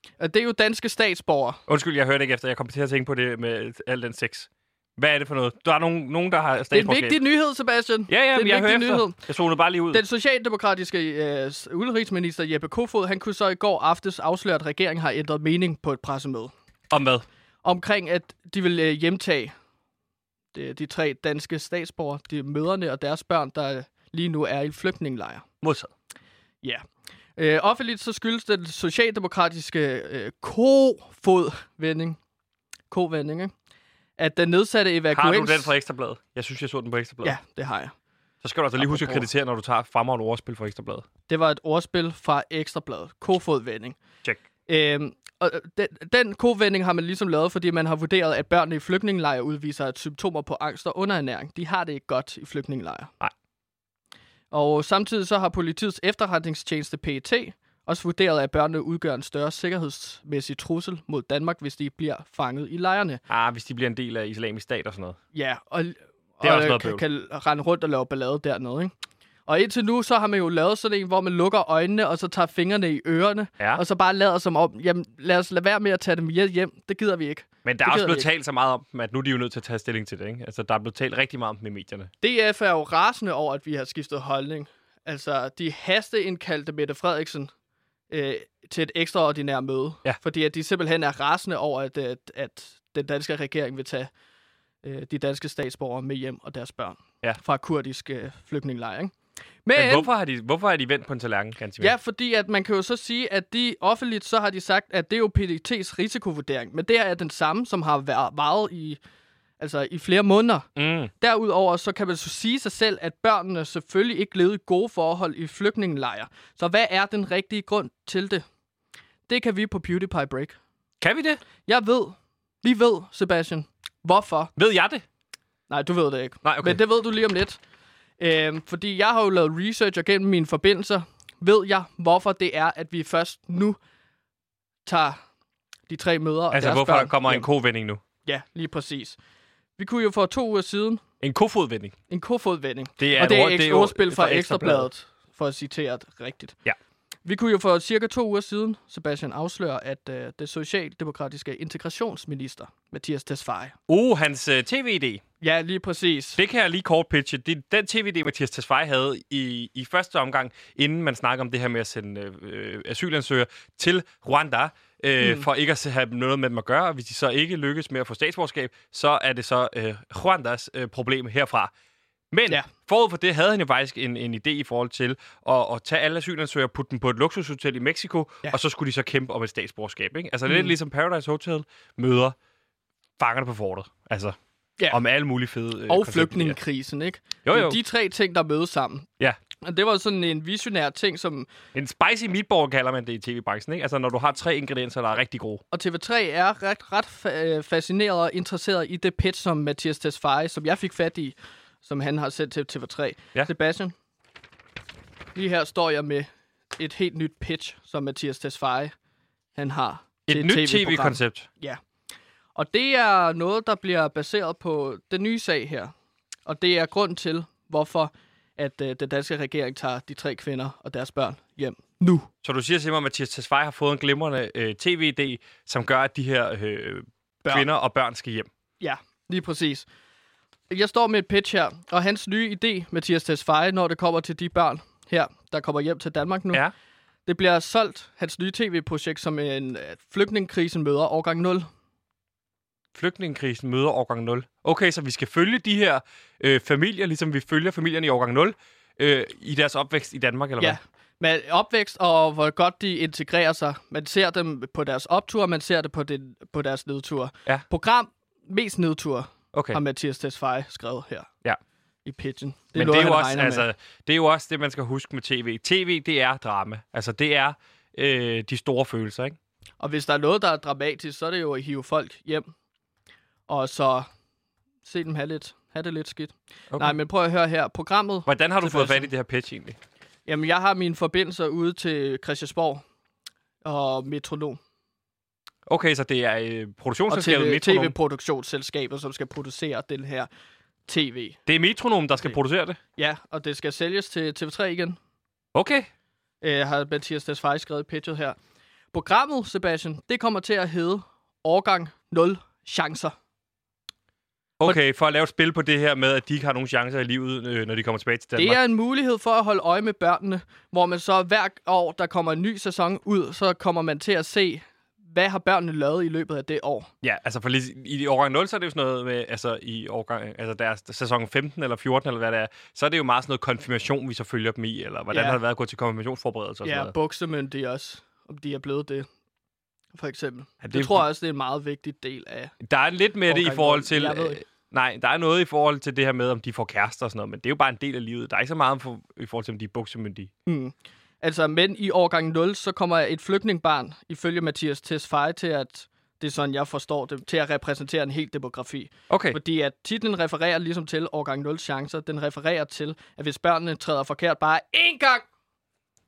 Og Det er jo danske statsborgere. Undskyld, jeg hørte ikke efter. Jeg kom til at tænke på det med al den sex. Hvad er det for noget? Der er nogen, nogen der har Det er en statsborgerskab. vigtig nyhed, Sebastian. Ja, ja, det men er jeg en hører vigtig nyhed. efter. Jeg zonede bare lige ud. Den socialdemokratiske øh, s- udenrigsminister Jeppe Kofod, han kunne så i går aftes afsløre, at regeringen har ændret mening på et pressemøde. Om hvad? Omkring, at de vil øh, hjemtage de, de tre danske statsborgere, de møderne og deres børn, der øh, lige nu er i flygtningelejre. Modtaget. Ja. Øh, offentligt så skyldes den socialdemokratiske øh, kofodvending, kovending, ikke? at den nedsatte Har evakuerings... du den fra Ekstrabladet? Jeg synes, jeg så den på Ekstrabladet. Ja, Ja. det har jeg. Så skal du altså lige huske at Apropos. kreditere, når du tager fremragende ordspil fra Ekstrabladet. Det var et ordspil fra Ekstrabladet. Kofodvending. Check. Øhm, og øh, den, den kovending har man ligesom lavet, fordi man har vurderet, at børnene i flygtningelejre udviser at symptomer på angst og underernæring. De har det ikke godt i flygtningelejre. Nej. Og samtidig så har politiets efterretningstjeneste PET også vurderet, at børnene udgør en større sikkerhedsmæssig trussel mod Danmark, hvis de bliver fanget i lejrene. Ah, hvis de bliver en del af islamisk stat og sådan noget. Ja, og, Det er og også noget kan, kan rende rundt og lave ballade dernede, ikke? Og indtil nu, så har man jo lavet sådan en, hvor man lukker øjnene, og så tager fingrene i ørerne, Ja. og så bare lader som om, jamen lad os lade være med at tage dem med hjem. Det gider vi ikke. Men der Det er også gider blevet vi ikke. talt så meget om dem, at nu er de jo nødt til at tage stilling til det. Ikke? Altså, der er blevet talt rigtig meget om dem i medierne. DF er jo rasende over, at vi har skiftet holdning. Altså, de hasteindkaldte Mette Frederiksen øh, til et ekstraordinært møde. Ja. Fordi at de simpelthen er rasende over, at, at, at den danske regering vil tage øh, de danske statsborgere med hjem og deres børn Ja. fra kurdisk øh, flygtningelejr. Ikke? Øh, Men hvorfor har de, hvorfor har de vendt på en tallerken, Gansimir? Ja, fordi at man kan jo så sige, at de offentligt så har de sagt, at det er jo PDT's risikovurdering, men det her er den samme, som har været varet i, altså i flere måneder. Mm. Derudover så kan man så sige sig selv, at børnene selvfølgelig ikke levede i gode forhold i flygtningelejre. Så hvad er den rigtige grund til det? Det kan vi på PewDiePie Break. Kan vi det? Jeg ved, vi ved, Sebastian, hvorfor. Ved jeg det? Nej, du ved det ikke. Nej, okay. Men det ved du lige om lidt. Øhm, fordi jeg har jo lavet research, og gennem mine forbindelser ved jeg, hvorfor det er, at vi først nu tager de tre møder og Altså, deres hvorfor børn kommer en hjem. kovending nu? Ja, lige præcis. Vi kunne jo for to uger siden En kofodvending. en kofodvending. Det og det er ord- et jo ordspil fra Ekstra Bladet. Ekstrabladet, for at citere det rigtigt. Ja. Vi kunne jo for cirka to uger siden, Sebastian afslører, at øh, det socialdemokratiske integrationsminister, Mathias Tesfaye. Uh, hans uh, tv-idé. Ja, lige præcis. Det kan jeg lige kort pitche. Det er den tv-idé, Mathias Tesfaye havde i, i første omgang, inden man snakker om det her med at sende øh, øh, asylansøgere til Rwanda, øh, mm. for ikke at se- have noget med dem at gøre. Og hvis de så ikke lykkes med at få statsborgerskab, så er det så øh, Rwandas øh, problem herfra. Men ja. Ja. forud for det havde han jo faktisk en, en idé i forhold til at, at tage alle asylansøgere, putte dem på et luksushotel i Mexico, ja. Ja. og så skulle de så kæmpe om et statsborgerskab. Ikke? Altså mm. Mm. lidt ligesom Paradise Hotel møder fangerne på fortet. Altså ja. Ja. om alle mulige fede... øh, og koncepter, ja. flygtningekrisen, ikke? Jo, Det er jo. De tre ting, der mødes sammen. Ja. Og det var sådan en visionær ting, som... En spicy meatball kalder man det i tv-branchen, ikke? Altså, når du har tre ingredienser, der er rigtig gode. Og TV3 er ret, ret fa- øh, fascineret og interesseret i det pitch, som Mathias Tesfaye, som jeg fik fat i, som han har sendt til TV3. Ja. Sebastian, lige her står jeg med et helt nyt pitch, som Mathias Tesfaye, han har Et til nyt TV-program. tv-koncept. Og det er noget, der bliver baseret på den nye sag her. Og det er grund til, hvorfor at øh, den danske regering tager de tre kvinder og deres børn hjem nu. Så du siger simpelthen, at Mathias Tesfaye har fået en glimrende øh, tv-idé, som gør, at de her øh, Børn. kvinder og børn skal hjem. Ja, lige præcis. Jeg står med et pitch her, og hans nye idé, Mathias Tesfaye, når det kommer til de børn her, der kommer hjem til Danmark nu. Ja. Det bliver solgt, hans nye tv-projekt, som en øh, flygtningekrisen møder årgang 0. Flygtningekrisen møder årgang 0. Okay, så vi skal følge de her øh, familier, ligesom vi følger familierne i årgang 0, øh, i deres opvækst i Danmark, eller Ja, med opvækst og hvor godt de integrerer sig. Man ser dem på deres optur, man ser det på, den, på deres nedtur. Ja. Program mest nedtur, okay. hvad? Okay. har Mathias Tesfaye skrevet her Ja. i pitchen. Det Men noget, det er, jo han også, regner med. altså, det er jo også det, man skal huske med tv. TV, det er drama. Altså, det er øh, de store følelser, ikke? Og hvis der er noget, der er dramatisk, så er det jo at hive folk hjem. Og så se dem have, lidt, have det lidt skidt. Okay. Okay. Nej, men prøv at høre her. Programmet, Hvordan har du fået fat i Sebastian. det her pitch, egentlig? jamen jeg har mine forbindelser ude til Christiansborg og Metronom. Okay, så det er øh, og produktionsselskabet TV, Metronom. TV-produktionsselskabet, som skal producere den her tv. Det er Metronom, der skal Det- producere det. Ja, og det skal sælges til TV3 igen, Okay. øh, har Mathias Tesfaye skrevet i pitchet her. Programmet, Sebastian, det kommer til at hedde Årgang 0 Chancer. Okay, for at lave et spil på det her med, at de ikke har nogen chancer i livet, øh, når de kommer tilbage til Danmark. Det er en mulighed for at holde øje med børnene, hvor man så hver år, der kommer en ny sæson ud, så kommer man til at se, hvad har børnene lavet i løbet af det år. Ja, altså for lige, i årgang 0, så er det jo sådan noget med, altså i årgang, altså deres sæson 15 eller 14 eller hvad det er, så er det jo meget sådan noget konfirmation, vi så følger dem i, eller hvordan Ja. har det været at gå til konfirmationsforberedelser og sådan Ja, noget. buksemyndige også, om de er blevet det, for eksempel. Ja, Ja, det- det, det tror jeg også, det er en meget vigtig del af... Der er lidt med det i Årgang forhold nul. til... Jeg ved øh, ikke. Nej, der er noget i forhold til det her med, om de får kærester og sådan noget, men det er jo bare en del af livet. Der er ikke så meget om for, i forhold til, om de er buksemyndige. Mm. Altså, men i årgang 0, så kommer et flygtningbarn, ifølge Mathias Tesfaye, til at, det er sådan, jeg forstår det, til at repræsentere en hel demografi. Okay, Fordi at titlen refererer ligesom til årgang 0 chancer. Den refererer til, at hvis børnene træder forkert bare én gang,